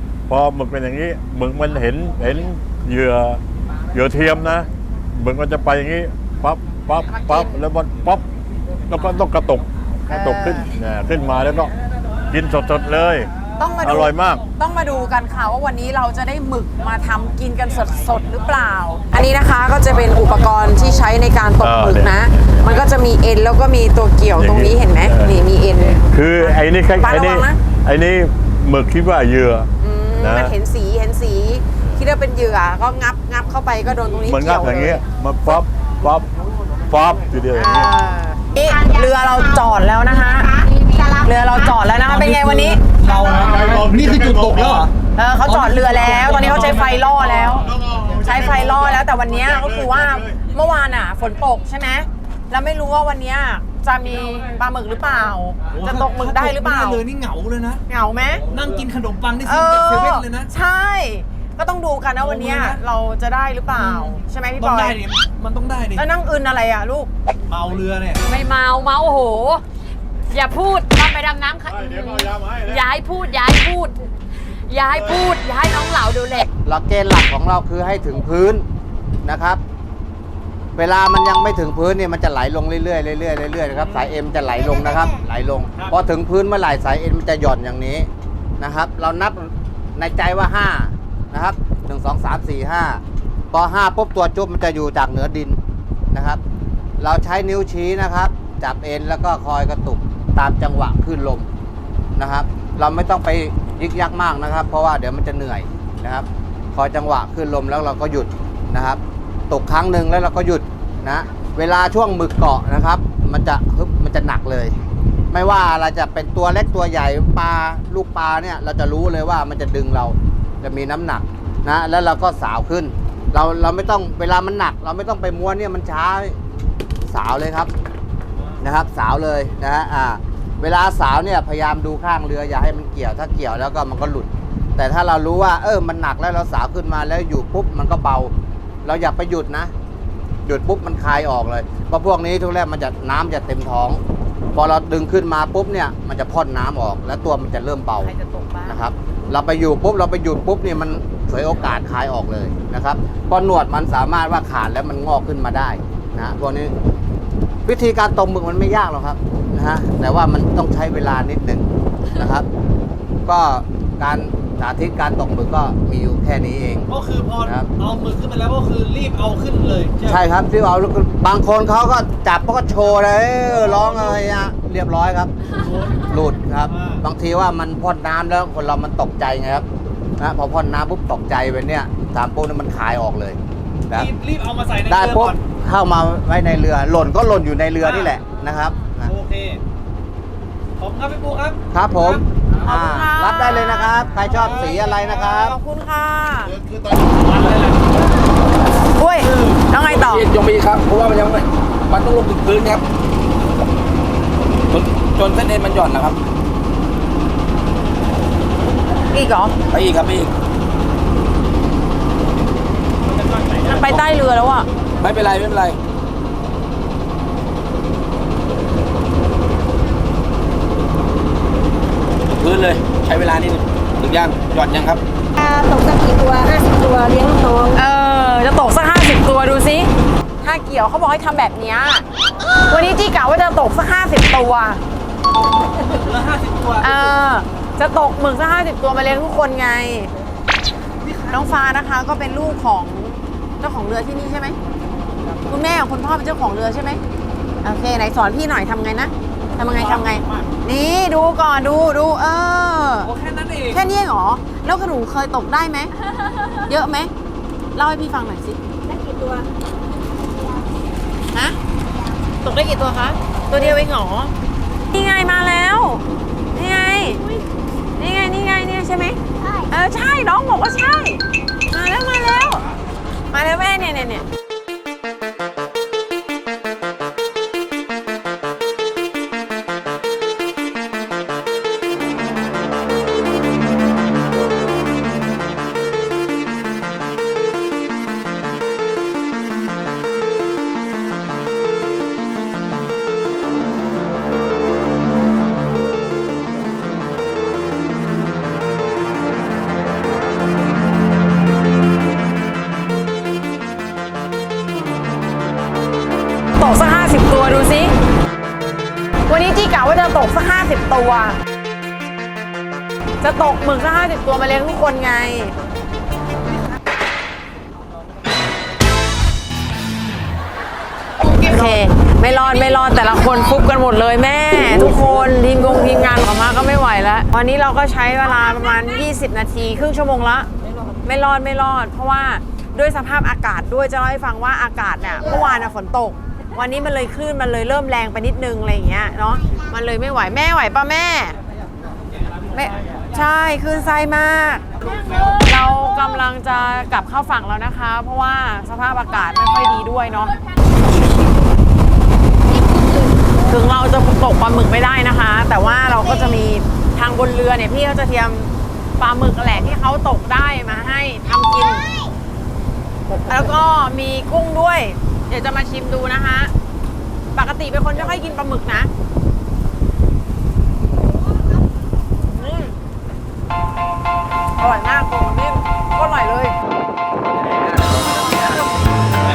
พอหมึกเป็นอย่างนี้หมึกมันเห็นเห็นเหยื่อเหยื่อเทียมนะหมึกมันจะไปอย่างนี้ปั๊บปั๊บปั๊บแล้วมันปั๊บแล้วก็ต้องกระตุกกระตุกขึ้นนะขึ้นมาแล้วก็กินสดๆเลย ต้องมาดูอร่อยมาก ต้องมาดูกันค่ะว่าวันนี้เราจะได้หมึกมาทำกินกันสดๆหรือเปล่า อันนี้นะคะก็จะเป็นอุปกรณ์ที่ใช้ในการตกหมึกนะมันก็จะมีเอ็นแล้วก็มีตัวเกี่ยวตรงนี้เห็นไหมเออ นี่มีเอ็น คือไอ้นี่ใครปลาไอ้นี่ระวังนะ ไอ้นี่หมึกคิดว่าเหยื่ออมนะมันเห็นสีเห็นสีคิดว่าเป็นเหยื่อก็งับงับเข้าไปก็โดนตรงนี้มันงัเกี่บยวอย่างเลเงี้ยยมันปั๊บปั๊บปั๊บทีเดียวอย่างอ่าเงี้ยนี่เรือเราจอดแล้วนะคะ เรือเราจอดแล้วนะคะเป็นไงวันนี้เรานี่คือจุดตกแล้วเหรอเออเขาจอดเรือแล้ว ตอนนี้เขาใช้ไฟล่อแล้ว ใช้ไฟล่อแล้วแต่วันเนี้ยก็คือว่าเมื่อวานอะฝนตกใช่ไหมแล้วไม่รู้ว่าวันเนี้ยจะมีปลาหมึกหรือเปล่า จะตกหมึกได้หรือเปล่าไม่ได้เลยนี่เหงาเลยนะเหงาไหมนั่งกินขนมปังที่เอซื้อจากเซอเว่นเลยนะใช่ก็ต้องดูกันนะวันเนี้ยโอ้โหนะเราจะได้หรือเปล่า ใช่ไหมพี่ต้บองอได้ยดิมันต้องได้ดิแล้วนั่งอึนอะไรอะลูกเมาเรือเนี่ยไม่เมาเมาโอ้โห อย่าพูดทำไปดำน้ำค่ะย้ายพูดย้ายพูด ย้ายพูดย้ายน้องเหล่าดูแหละหลักเกณฑ์หลักของเราคือให้ถึงพื้นนะครับ เวลามันยังไม่ถึงพื้นเนี่ยมันจะไหลลงเรื่อยๆเรื่อยๆเรื่อยๆนะครับสายเอ็มจะไหลลงนะครับ ไหลลงพอถึงพื้นเมื่อไหร่สายเอ็นมันจะหย่อนอย่างนี้นะครับ เรานับในใจว่า5นะครับ1 2 3 4 5พอ5ปุ๊บตัวจุ๊บมันจะอยู่จากเหนือดินนะครับ เราใช้นิ้วชี้นะครับ จับเอ็นแล้วก็คอยกระตุก ตามจังหวะคลื่นลมนะครับ เราไม่ต้องไปยึกยักมากนะครับ เพราะว่าเดี๋ยวมันจะเหนื่อยนะครับคอยจังหวะคลื่นลมแล้วเราก็หยุดนะครับ ตกครั้งหนึ่งแล้วเราก็หยุดนะเวลาช่วงหมึกเกาะนะครับ มันจะฮึบมันจะหนักเลย ไม่ว่าเราจะเป็นตัวเล็กตัวใหญ่ปลาลูกปลาเนี่ยเราจะรู้เลยว่ามันจะดึงเราจะมีน้ำหนักนะแล้วเราก็สาวขึ้น เราเราไม่ต้องเวลามันหนัก เราไม่ต้องไปม้วนเนี่ยมันช้าสาวเลยครับ นะครับ สาวเลยนะฮะอ่าเวลาสาวเนี่ยพยายามดูข้างเรืออย่าให้มันเกี่ยวถ้าเกี่ยวแล้วก็มันก็หลุด แต่ถ้าเรารู้ว่า เออมันหนักแล้วเราสาวขึ้นมาแล้วอยู่ปุ๊บมันก็เบา เราอย่าไปหยุดนะ หยุดปุ๊บมันคายออกเลยเพราะพวกนี้ทุกแรกมันจะน้ำจะเต็มท้อง พอเราดึงขึ้นมาปุ๊บเนี่ยมันจะพ่นน้ำออก แล้วตัวมันจะเริ่มเบาใครจะตกบ้างนะครับ เราไปอยู่ปุ๊บเราไปหยุดปุ๊บเนี่ยมันสวยโอกาสคายออกเลยนะครับเพราะหนวดมันสามารถว่าขาดแล้วมันงอกขึ้นมาได้นะพวกนี้ วิธีการตกหมึกมันไม่ยากหรอกครับนะฮะแต่ว่ามันต้องใช้เวลานิดหนึ่งนะครับ ก็การสาธิตการตกหมึกก็มีอยู่แค่นี้เอง ก็คือพอครับ เอามือขึ้นมาแล้วก็คือรีบเอาขึ้นเลยใช่ไหมใช่ครับที่เอาแล้วก็บางคนเขาก็จับเขาก็โชว์เลยเออร้องอะไรอะเรียบร้อยครับหลุดครับบางทีว่ามันพ่นน้ำแล้วคนเรามันตกใจไงครับนะพอพ่นน้ำปุ๊บตกใจไปเนี่ยตามปุ๊บนี่มันขายออกเลยนะครับรีบรีบเอามาใส่ในได้เรือปุ๊บก่อน เข้ามาไว้ในเรือ หล่นก็หล่นอยู่ในเรือนี่แหละนะครับนะโอเคขอบคุณครับพี่ปูครับ ครับผมขอบคุณค่ะ อ่ารับได้เลยนะครับ ใครชอบสีอะไรนะครับ ขอบคุณค่ะคือตอนมันเลยแหละอุ้ยแล้วไงต่อ ยังมีครับ เพราะว่ามันยังไม่มันต้องลงถึงพื้นครับ จนจนเส้นเอ็นมันหย่อนนะครับ อีกเหรอ ไปอีกครับไปอีกมันไปใต้เรือแล้วอะ ไม่เป็นไรไม่เป็นไรพื้นเลยใช้เวลานิดนึงถึงยังหย่อนยังครับตกสักกี่ตัว 50 ตัวเลี้ยงลูกน้องเออ จะตกสักห้าสิบตัวดูสิถ้าเกี่ยวเขาบอกให้ทำแบบเนี้ยวันนี้จี้กะว่าจะตกสักห้าสิบตัวเหลือห้าสิบตัว เออจะตกหมึกสักห้าสิบตัวมาเลี้ยงทุกคนไง น้องฟ้านะคะก็เป็นลูกของเจ้าของเรือที่นี่ใช่ไหม คุณแม่กับคุณพ่อเป็นเจ้าของเรือใช่ไหมโอเคไหนสอนพี่หน่อยทำไงนะทำไงทำไง นี่ดูก่อนดูดูเออ โอ้แค่นั้นเอง แค่นี้เองเหรอ แล้วหนูเคยตกได้ไหม เยอะไหม เล่าให้พี่ฟังหน่อยสิ ได้กี่ตัว ฮะ ตกได้กี่ตัวคะ ตัวเดียวเองเหรอ นี่ไงมาแล้ว นี่ไง นี่ไง นี่ไงเนี่ยใช่ไหม ใช่ เออ ใช่ น้องบอกว่าใช่ มาแล้ว มาแล้ว มาแล้วแม่เนี่ยเนี่ยเนี่ย จะว่าจะตกสักห้าสิบตัว จะตกหมึกสักห้าสิบตัวมาเลี้ยงทุกคนไง โอเค ไม่รอดไม่รอดแต่ละคนฟุบกันหมดเลยแม่ ทุกคนทีมกงทีมงานออกมาก็ไม่ไหวแล้ว วันนี้เราก็ใช้เวลาประมาณ 20 นาที ครึ่งชั่วโมงละ ไม่รอดไม่รอด เพราะว่าด้วยสภาพอากาศด้วยจะเล่าให้ฟังว่าอากาศเนี่ยเมื่อวานน่ะฝนตก วันนี้มันเลยคลื่นมันเลยเริ่มแรงไปนิดนึงอะไรอย่างเงี้ยเนาะมันเลยไม่ไหวแม่ไหวป่ะแม่ไม่ใช่คลื่นไส้มาก เรากำลังจะกลับเข้าฝั่งแล้วนะคะ เพราะว่าสภาพอากาศไม่ค่อยดีด้วยเนาะถึงเราจะตกปลาหมึกไม่ได้นะคะ แต่ว่าเราก็จะมีทางบนเรือเนี่ยพี่เขาจะเตรียมปลาหมึกแหละที่เขาตกได้มาให้ทำกิน แล้วก็มีกุ้งด้วย เดี๋ยวจะมาชิมดูนะคะ ปกติเป็นคนไม่ค่อยกินปลาหมึกนะอร่อยมากคุณพี่